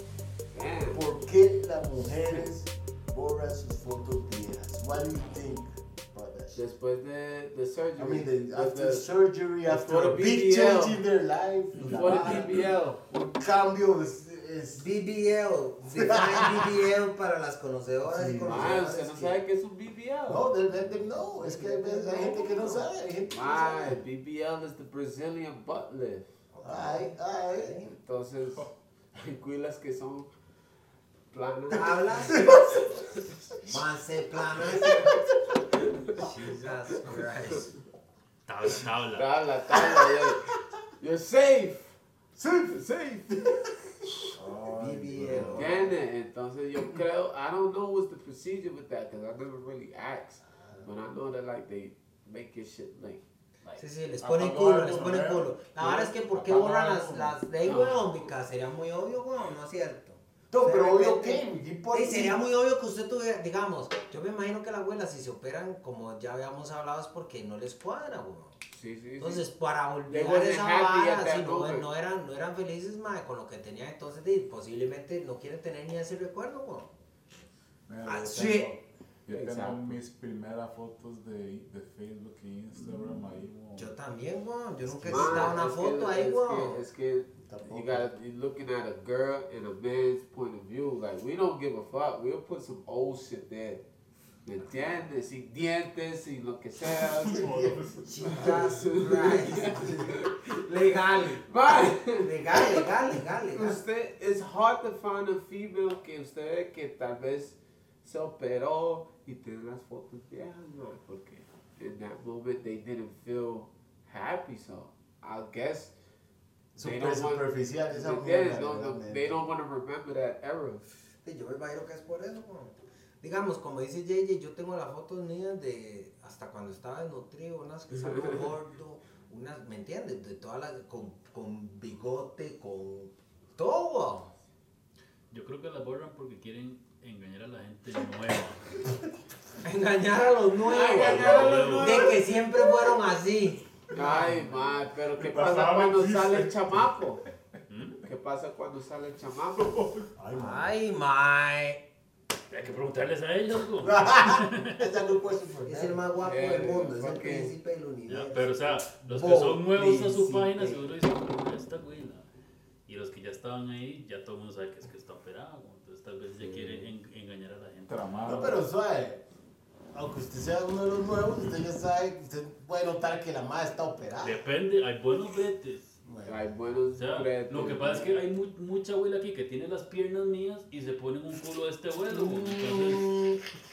¿Por qué las mujeres borran sus fotos viejas? What do you think about that shit? Después de, de surgery. I mean, the, de- after de- surgery, after a before big BBL. change in their life, la Before the vara, BBL. un cambio es, es- BBL, define BBL para las conocedoras y Sí, Mae, conocedores. usted no que- sabe qué es un BBL. No, they'll let them know. Es que hay, veces- hay gente que no sabe. Hay gente que no Mae, sabe. BBL es the Brazilian butt lift. Ay, ay. Entonces, hay cuilas que son planas. Hablas. Manse planas. Jesus Christ. Tabla, tabla. Tabla, tabla, yo- You're safe. Safe, safe. BBL. Get it? Entonces yo creo, I don't know what's the procedure with that because I never really asked. But I know that like they make your shit like. Sí, sí, les Ah, ponen vamos a culo, ver, les vamos a ponen ver. culo. La verdad es que ¿por qué Vamos a borran ver, las, vamos. las de No. weón, Mica? Sería muy obvio, weón, ¿no es cierto? No, De pero obvio repente- que. ¿y por Sí, qué? sería muy obvio que usted tuviera, digamos, yo me imagino que las abuelas si se operan, como ya habíamos hablado, es porque no les cuadra, weón. Sí, sí, sí. Entonces, para They volver a wasn't esa happy at vara, that si no, moment. no, eran, no eran felices, mae, con lo que tenían, entonces di, posiblemente no quieren tener ni ese recuerdo, Ah, weón. Mira, yo Así. tengo- Yo Exacto. tengo mis primeras fotos de, de Facebook e Instagram ahí, weón. Yo también, weón, yo nunca he Man, quitado una es que- foto ahí, es que- weón. Es que you Tampoco. got you looking at a girl and a man's point of view. Like we don't give a fuck. We'll put some old shit there. ¿Me entiendes? Sin dientes, sin lo que sea. Jesus Christ. Legal. Bye. Legal, legal, legal, legal. Usted, it's hard to find a female que usted que tal vez se operó y tiene las fotos viejas, man, porque in that moment they didn't feel happy, so I guess Super they don't want, superficial esa they, mujer. don't- they don't want to remember that error. Sí, yo me imagino que es por eso, weón. Digamos, como dice JJ, yo tengo las fotos mías de hasta cuando estaba desnutrido, unas que salgo gordo, unas, ¿me entiendes? De todas las, con, con bigote, con todo, weón. Yo creo que las borran porque quieren engañar a la gente nueva. Engañar a los nuevos. Engañar a los De nuevos. que siempre fueron así. Ay, ma, pero ¿qué Me pasa pasaba cuando el chiste. sale el chamaco? ¿Mm? ¿Qué pasa cuando sale el chamaco? Ay, mae. Hay que preguntarles a ellos, güey. Esa no puede superar. Es el más guapo del Eh, mundo, es el ok. príncipe del Ya, universo. pero o sea, los que Bo- son nuevos a su príncipe. página seguro dicen, "Pero esta güila. Y los que ya estaban ahí, ya todo el mundo sabe que es que está operado. güey. Entonces tal vez ya quieren en- engañar a la gente. Tramado. No, pero suave. Aunque usted sea uno de los nuevos, usted ya sabe, usted puede notar que la madre está operada. Depende, hay buenos vetes. Bueno, Ay, buenos O sea, bretes, lo que pasa es que hay mu- mucha abuela aquí que tiene las piernas mías y se ponen un culo de este vuelo. güey. Entonces,